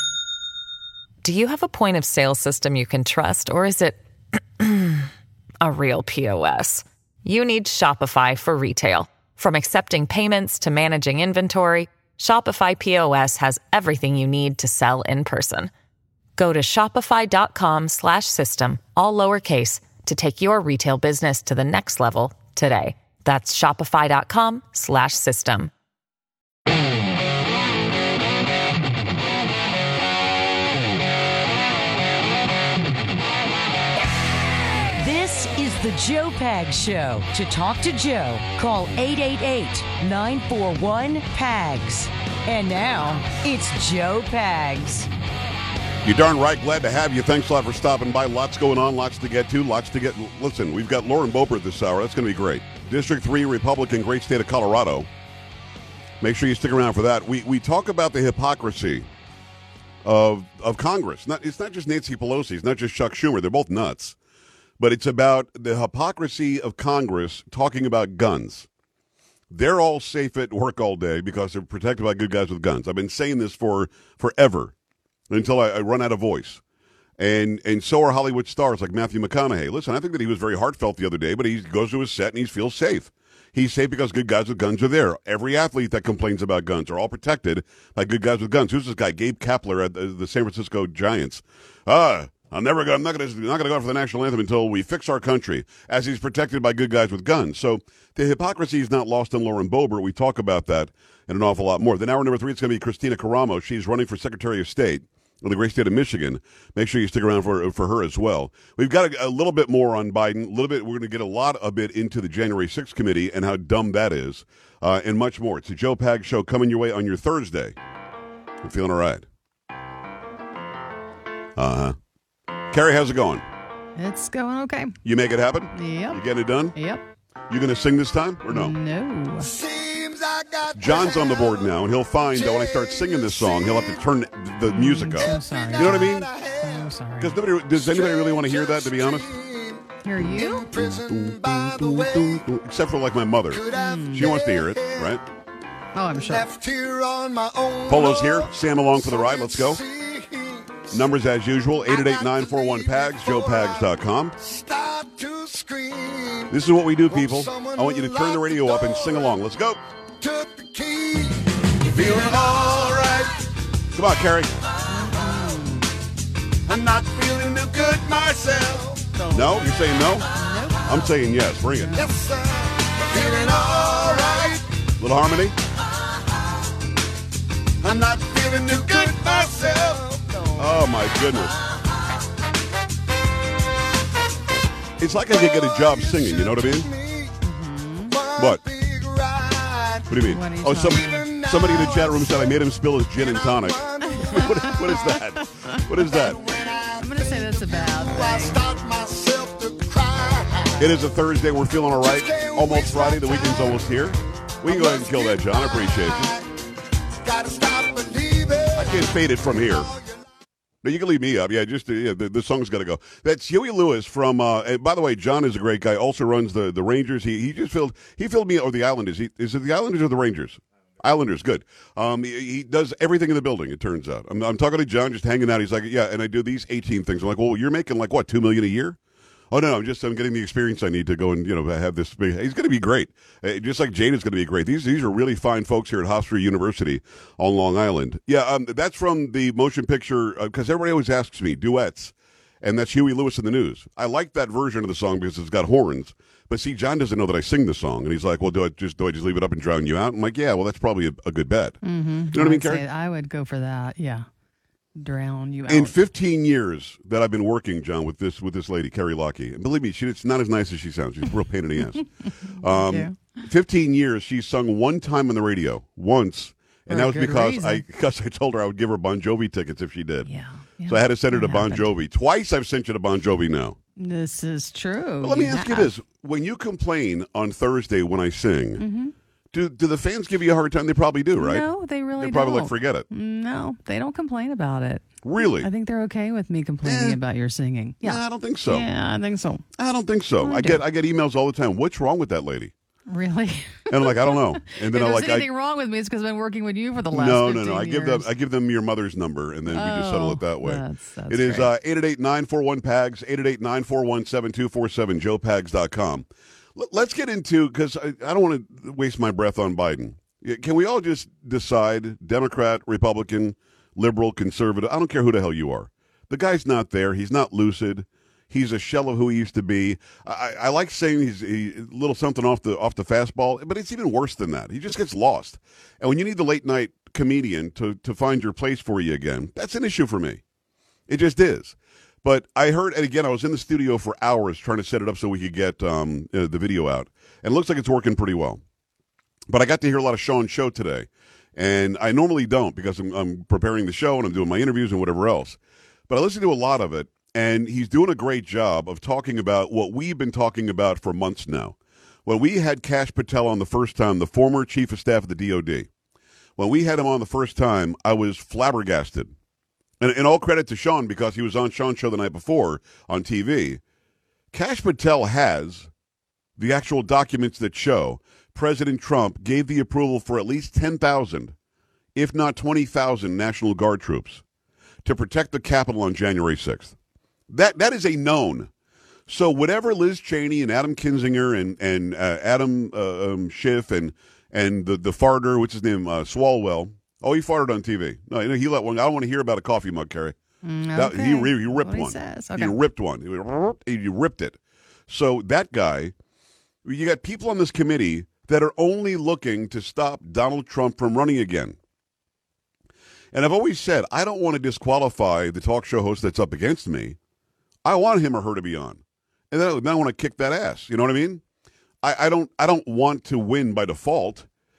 Do you have a point of sale system you can trust, or is it a real POS? You need Shopify for retail. From accepting payments to managing inventory, Shopify POS has everything you need to sell in person. Go to shopify.com slash system, all lowercase, to take your retail business to the next level today. That's shopify.com the Joe Pag Show. To talk to Joe, call 888 941 PAGS. And now, it's Joe Pags. You're darn right. Glad to have you. Thanks a lot for stopping by. Lots going on, lots to get to, lots to get. Listen, we've got Lauren Boebert this hour. That's going to be great. District 3 Republican, great state of Colorado. Make sure you stick around for that. We, we talk about the hypocrisy of, of Congress. Not, it's not just Nancy Pelosi, it's not just Chuck Schumer. They're both nuts. But it's about the hypocrisy of Congress talking about guns. They're all safe at work all day because they're protected by good guys with guns. I've been saying this for forever until I, I run out of voice. And and so are Hollywood stars like Matthew McConaughey. Listen, I think that he was very heartfelt the other day, but he goes to his set and he feels safe. He's safe because good guys with guns are there. Every athlete that complains about guns are all protected by good guys with guns. Who's this guy? Gabe Kapler at the, the San Francisco Giants. Ah, I'm never going. I'm not going to. Not going to go for the national anthem until we fix our country, as he's protected by good guys with guns. So the hypocrisy is not lost on Lauren Boebert. We talk about that and an awful lot more. Then hour number three, it's going to be Kristina Karamo. She's running for Secretary of State in the great state of Michigan. Make sure you stick around for for her as well. We've got a, a little bit more on Biden. A little bit. We're going to get a lot a bit into the January 6th committee and how dumb that is, uh, and much more. It's the Joe Pag Show coming your way on your Thursday. I'm feeling all right. Uh huh. Carrie, how's it going? It's going okay. You make it happen? Yep. You get it done? Yep. You going to sing this time or no? No. Seems I got. John's on the board now, and he'll find that when I start singing this song, he'll have to turn the music up. So up. sorry. You know what I mean? So sorry. Because nobody, does anybody really want to hear that? To be honest, Hear you? except for like my mother, hmm. she wants to hear it, right? Oh, I'm sure. Polo's here. Sam along for the ride. Let's go. Numbers as usual 888-941-PAGS, joepags.com. This is what we do, people. I want you to turn the radio up and sing along. Let's go. Feeling all right. Come on, Carrie. I'm not feeling too good myself. No? You're saying no? I'm saying yes. Bring it. Yes, sir. Feeling all right. Little harmony? I'm not feeling too good myself. Oh, my goodness. It's like I could get a job singing, you know what I mean? Mm-hmm. What? Big ride. What do you mean? What are you Oh, some, talking somebody in the chat room said I made him spill his gin and tonic. what, what is that? What is that? I'm going to say that's a bad thing. start myself to cry. It is a Thursday. We're feeling all right. Almost Friday. The weekend's almost here. We can go ahead and kill that, John. I appreciate you. Gotta stop believing. I can't fade it from here. No, you can leave me up. Yeah, just yeah, the, the song's got to go. That's Huey Lewis from. Uh, by the way, John is a great guy. Also runs the the Rangers. He he just filled he filled me or the Islanders. He, is it the Islanders or the Rangers? Islanders, good. Um, he, he does everything in the building. It turns out. I'm, I'm talking to John, just hanging out. He's like, yeah, and I do these 18 things. I'm like, well, you're making like what two million a year? Oh no, I'm just I'm getting the experience I need to go and you know have this. He's going to be great, uh, just like Jane is going to be great. These these are really fine folks here at Hofstra University on Long Island. Yeah, um, that's from the motion picture because everybody always asks me duets, and that's Huey Lewis and the News. I like that version of the song because it's got horns. But see, John doesn't know that I sing the song, and he's like, "Well, do I just do I just leave it up and drown you out?" I'm like, "Yeah, well, that's probably a, a good bet." Mm-hmm. You know what I mean, Carrie? I would go for that. Yeah. Drown you out. In 15 years that I've been working, John, with this with this lady, Carrie Lockie, and believe me, she, it's not as nice as she sounds. She's a real pain in the ass. Um, you. 15 years, she sung one time on the radio, once, and For that was because reason. I because I told her I would give her Bon Jovi tickets if she did. yeah. So I had to send her to Bon happened. Jovi. Twice I've sent you to Bon Jovi now. This is true. But let me You ask you this: When you complain on Thursday when I sing, Mm-hmm. Do do the fans give you a hard time? They probably do, right? No, they really They're probably don't. like, forget it. No, they don't complain about it. Really? I think they're okay with me complaining Eh. about your singing. Yeah. Nah, I don't think so. Yeah, I think so. I don't think so. I I get I get emails all the time. What's wrong with that lady? Really? And I'm like, I don't know. And then I'm there's like, I, anything wrong with me, it's because I've been working with you for the last no, no, no. I give them. I give them your mother's number, and then we just settle Oh, it that way. that's- that's it is uh, 888-941-PAGS, 888-941-7247, joepags.com. L- let's get into, because I, I don't want to waste my breath on Biden. Can we all just decide, Democrat, Republican, liberal, conservative, I don't care who the hell you are. The guy's not there. He's not lucid. He's a shell of who he used to be. I, I like saying he's he, a little something off the off the fastball, but it's even worse than that. He just gets lost. And when you need the late night comedian to to find your place for you again, that's an issue for me. It just is. But I heard, and again, I was in the studio for hours trying to set it up so we could get um, uh, the video out, and it looks like it's working pretty well. But I got to hear a lot of Sean's show today, and I normally don't because I'm, I'm preparing the show and I'm doing my interviews and whatever else. But I listened to a lot of it, and he's doing a great job of talking about what we've been talking about for months now. When we had Kash Patel on the first time, the former chief of staff of the DOD, when we had him on the first time, I was flabbergasted. And, and all credit to Sean because he was on Sean's show the night before on TV. Kash Patel has the actual documents that show President Trump gave the approval for at least 10,000, if not 20,000 National Guard troops to protect the Capitol on January 6th. That That is a known. So whatever Liz Cheney and Adam Kinzinger and, and uh, Adam uh, um, Schiff and, and the, the farter, what's his name, uh, Swalwell, oh, he farted on TV. No, you know, he let one. I don't want to hear about a coffee mug, Carrie. Mm, that- he, okay. he, he ripped he one. says. He ripped one. He, went, he ripped it. So that guy, you got people on this committee that are only looking to stop Donald Trump from running again. And I've always said I don't want to disqualify the talk show host that's up against me. I want him or her to be on, and then, then I want to kick that ass. You know what I mean? I, I don't. I don't want to win by default.